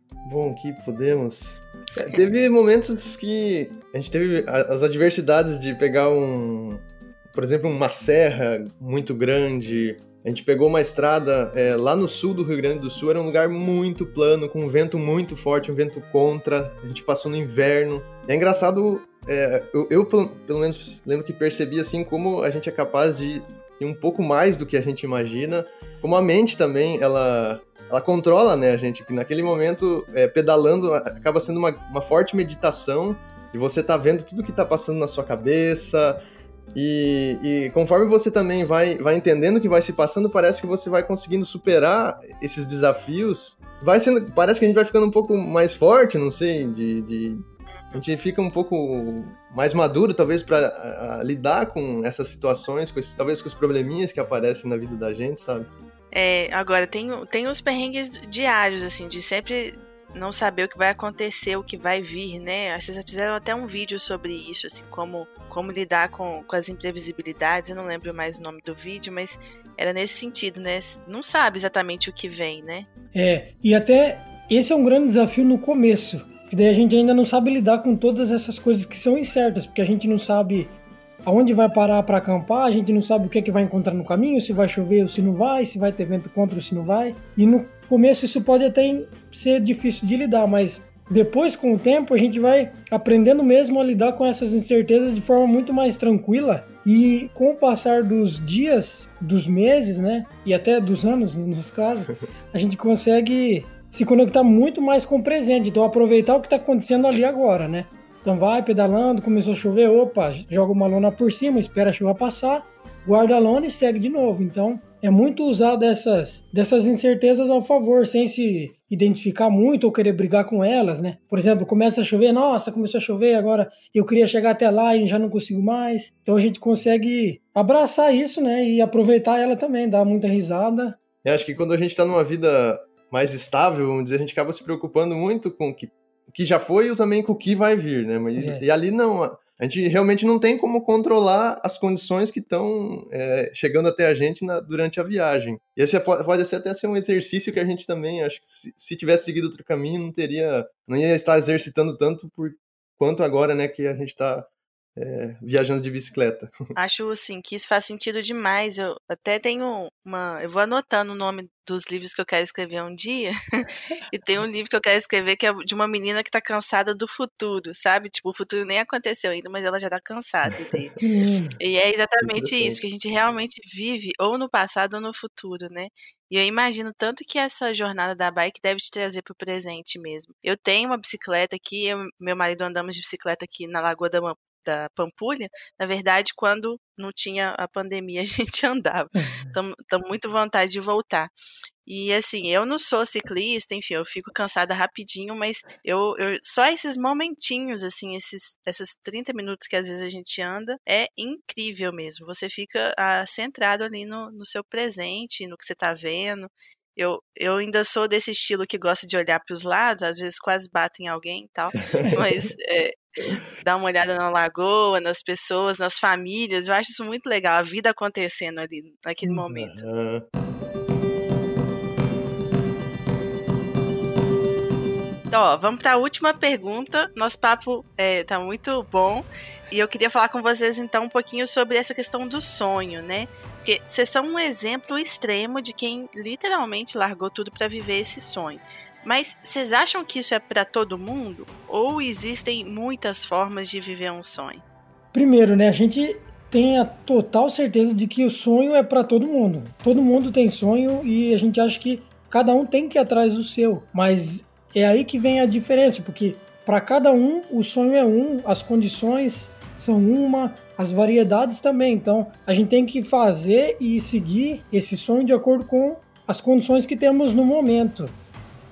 Bom, que podemos. É, teve momentos que a gente teve as adversidades de pegar um, por exemplo, uma serra muito grande a gente pegou uma estrada é, lá no sul do Rio Grande do Sul, era um lugar muito plano, com um vento muito forte, um vento contra. A gente passou no inverno. É engraçado, é, eu, eu, pelo menos lembro que percebi assim como a gente é capaz de ir um pouco mais do que a gente imagina. Como a mente também, ela, ela controla né, a gente, que naquele momento, é, pedalando, acaba sendo uma, uma forte meditação. E você tá vendo tudo que tá passando na sua cabeça, e, e, conforme você também vai, vai entendendo o que vai se passando, parece que você vai conseguindo superar esses desafios. Vai sendo, parece que a gente vai ficando um pouco mais forte, não sei, de, de a gente fica um pouco mais maduro, talvez, para lidar com essas situações, com esses, talvez com os probleminhas que aparecem na vida da gente, sabe? É, agora, tem, tem os perrengues diários, assim, de sempre não saber o que vai acontecer, o que vai vir, né? Vocês fizeram até um vídeo sobre isso, assim, como, como lidar com, com as imprevisibilidades. Eu não lembro mais o nome do vídeo, mas era nesse sentido, né? Não sabe exatamente o que vem, né? É, e até esse é um grande desafio no começo, que daí a gente ainda não sabe lidar com todas essas coisas que são incertas, porque a gente não sabe aonde vai parar para acampar, a gente não sabe o que é que vai encontrar no caminho, se vai chover ou se não vai, se vai ter vento contra ou se não vai. E no começo isso pode até ser difícil de lidar, mas depois com o tempo a gente vai aprendendo mesmo a lidar com essas incertezas de forma muito mais tranquila e com o passar dos dias, dos meses, né, e até dos anos, no nosso caso, a gente consegue se conectar muito mais com o presente, então aproveitar o que está acontecendo ali agora, né? Então vai pedalando, começou a chover, opa, joga uma lona por cima, espera a chuva passar, guarda a lona e segue de novo. Então é muito usar dessas, dessas incertezas ao favor, sem se identificar muito ou querer brigar com elas, né? Por exemplo, começa a chover, nossa, começou a chover, agora eu queria chegar até lá e já não consigo mais. Então a gente consegue abraçar isso, né? E aproveitar ela também, dar muita risada. Eu acho que quando a gente tá numa vida mais estável, vamos dizer, a gente acaba se preocupando muito com o que, que já foi e também com o que vai vir, né? Mas, é. E ali não, a gente realmente não tem como controlar as condições que estão é, chegando até a gente na, durante a viagem. E esse pode, pode ser até ser um exercício que a gente também, acho que se, se tivesse seguido outro caminho, não teria, não ia estar exercitando tanto por quanto agora, né, que a gente está é, viajando de bicicleta. Acho assim que isso faz sentido demais. Eu até tenho uma. Eu vou anotando o nome dos livros que eu quero escrever um dia. e tem um livro que eu quero escrever que é de uma menina que tá cansada do futuro, sabe? Tipo, o futuro nem aconteceu ainda, mas ela já tá cansada dele. e é exatamente isso, que a gente realmente vive ou no passado ou no futuro, né? E eu imagino tanto que essa jornada da bike deve te trazer pro presente mesmo. Eu tenho uma bicicleta aqui, eu, meu marido andamos de bicicleta aqui na Lagoa da da Pampulha, na verdade, quando não tinha a pandemia, a gente andava. Estamos muito vontade de voltar. E assim, eu não sou ciclista, enfim, eu fico cansada rapidinho, mas eu, eu só esses momentinhos, assim, esses, esses 30 minutos que às vezes a gente anda, é incrível mesmo. Você fica ah, centrado ali no, no seu presente, no que você está vendo. Eu, eu ainda sou desse estilo que gosta de olhar para os lados, às vezes quase batem em alguém e tal, mas é, dar uma olhada na lagoa, nas pessoas, nas famílias, eu acho isso muito legal, a vida acontecendo ali naquele momento. Então, ó, vamos para a última pergunta. Nosso papo é, tá muito bom e eu queria falar com vocês então um pouquinho sobre essa questão do sonho, né? Porque vocês são um exemplo extremo de quem literalmente largou tudo para viver esse sonho. Mas vocês acham que isso é para todo mundo? Ou existem muitas formas de viver um sonho? Primeiro, né, a gente tem a total certeza de que o sonho é para todo mundo. Todo mundo tem sonho e a gente acha que cada um tem que ir atrás do seu. Mas é aí que vem a diferença, porque para cada um o sonho é um, as condições são uma, as variedades também. Então a gente tem que fazer e seguir esse sonho de acordo com as condições que temos no momento.